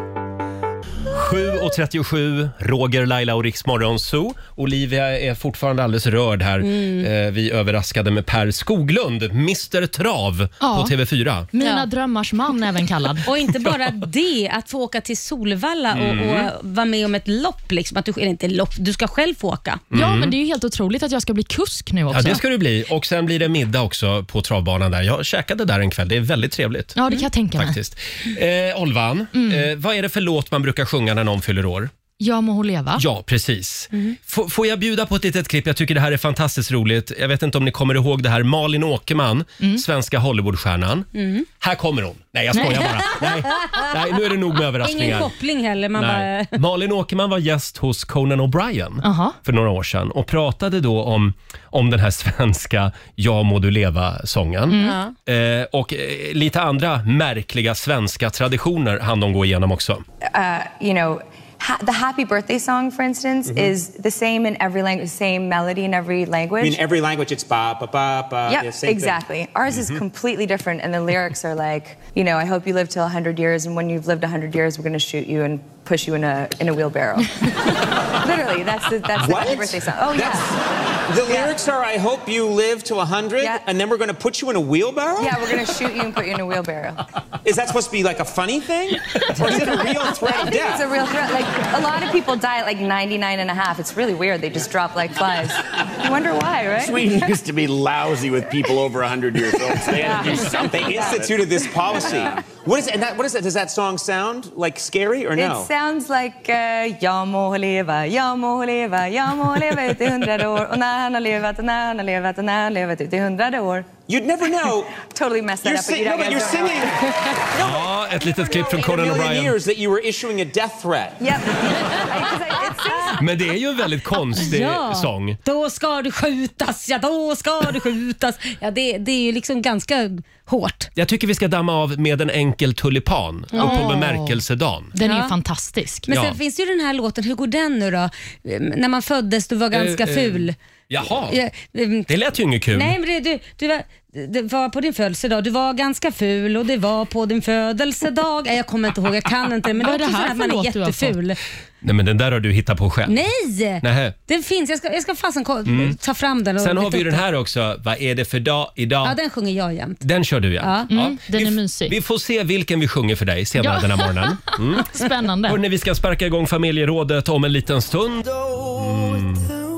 7.37, Roger, Laila och Riksmorgon Zoo. Olivia är fortfarande alldeles rörd här. Mm. Eh, Vi överraskade med Per Skoglund, Mr Trav, Ja. på TV4. Mina drömmars man även kallad. Och inte bara det, att få åka till Solvalla och, Mm. och vara med om ett lopp. Liksom. Att du, eller inte lopp, du ska själv få åka. Ja, Mm. men det är ju helt otroligt att jag ska bli kusk nu också. Ja, det ska du bli. Och sen blir det middag också på travbanan där. Jag käkade där en kväll. Det är väldigt trevligt. Ja, det kan jag tänka mig. Mm. Faktiskt. Eh, Olvan, eh, vad är det för låt man brukar sjunga när någon fyller år? Ja, må hon leva. Ja, precis. F- får jag bjuda på ett litet klipp? Jag tycker det här är fantastiskt roligt. Jag vet inte om ni kommer ihåg det här. Malin Åkerman, svenska Hollywoodstjärnan. Mm. Här kommer hon. Nej, jag skojar bara. Nej, nej, nu är det nog med Ingen överraskningar. koppling heller. Man Nej. bara... Malin Åkerman var gäst hos Conan O'Brien för några år sedan och pratade då om, om den här svenska Ja må du leva-sången. Mm. Eh, och eh, lite andra märkliga svenska traditioner hann de gå igenom också. uh, you know, ha- the happy birthday song, for instance, Mm-hmm. Mhm. is the same in every language, same melody in every language. I mean, every language it's ba ba ba ba. yeah, the same thing. Mm-hmm. exactly. Ours is completely different, and the lyrics are like, you know, I hope you live till 100 years, and when you've lived 100 years, we're gonna shoot you and push you in a in a wheelbarrow. Literally, that's the that's the happy What? birthday song. Oh yeah, The lyrics are, I hope you live to 100, and then we're going to put you in a wheelbarrow? yeah, we're gonna shoot you and put you in a wheelbarrow. Is that supposed to be like a funny thing? Or is it a real threat I of think it's a death? real threat. Like, a lot of people die at like 99 and a half. It's really weird. They just drop like flies. You wonder why, right? Sweden used to be lousy with people over 100 years old. So they had to do something. They instituted this policy. What is, and that, what is that? Does that song sound like scary or no? It sounds like uh, Jag må leva, jag må leva, jag må leva ut i hundrade år och när han har levat och när han har levat och när han levat ut i hundrade år. You'd never know. totally messed that You're up. but you sing- no, don't but guys you're don't know. singing. Ja, ett litet klipp från In a Conan million O'Brien. years that you were issuing a death threat. Men det är ju en väldigt konstig sång. Då ska du skjutas, ja då ska du skjutas. Ja, det, det är ju liksom ganska hårt. Jag tycker vi ska damma av med en enkel tulipan och på Åh. bemärkelsedagen. Den är ju Ja. fantastisk. Men ja. sen finns ju den här låten, hur går den nu då? Ehm, När man föddes, du var ganska Eh, eh, ful. Jaha, Ja, ehm, det lät ju inget kul. Nej, men det, du, du var, det var på din födelsedag, du var ganska ful och det var på din födelsedag. Nej, Jag kommer inte ihåg, jag kan inte men Vad är det det är också här sån för att man är låt du har jätteful. Nej, men den där har du hittat på själv. Nej! Nähä. Den finns, jag ska, jag ska fasen ko- Mm. ta fram den. och Sen har leta vi ju upp den här också. Vad är det för dag idag? Ja, den sjunger jag jämt. Den kör du ja. Ja. ja. Mm, Den är mysig. Vi får se vilken vi sjunger för dig senare Ja. den här morgonen. Mm. Spännande. Hörrni, vi ska sparka igång familjerådet om en liten stund.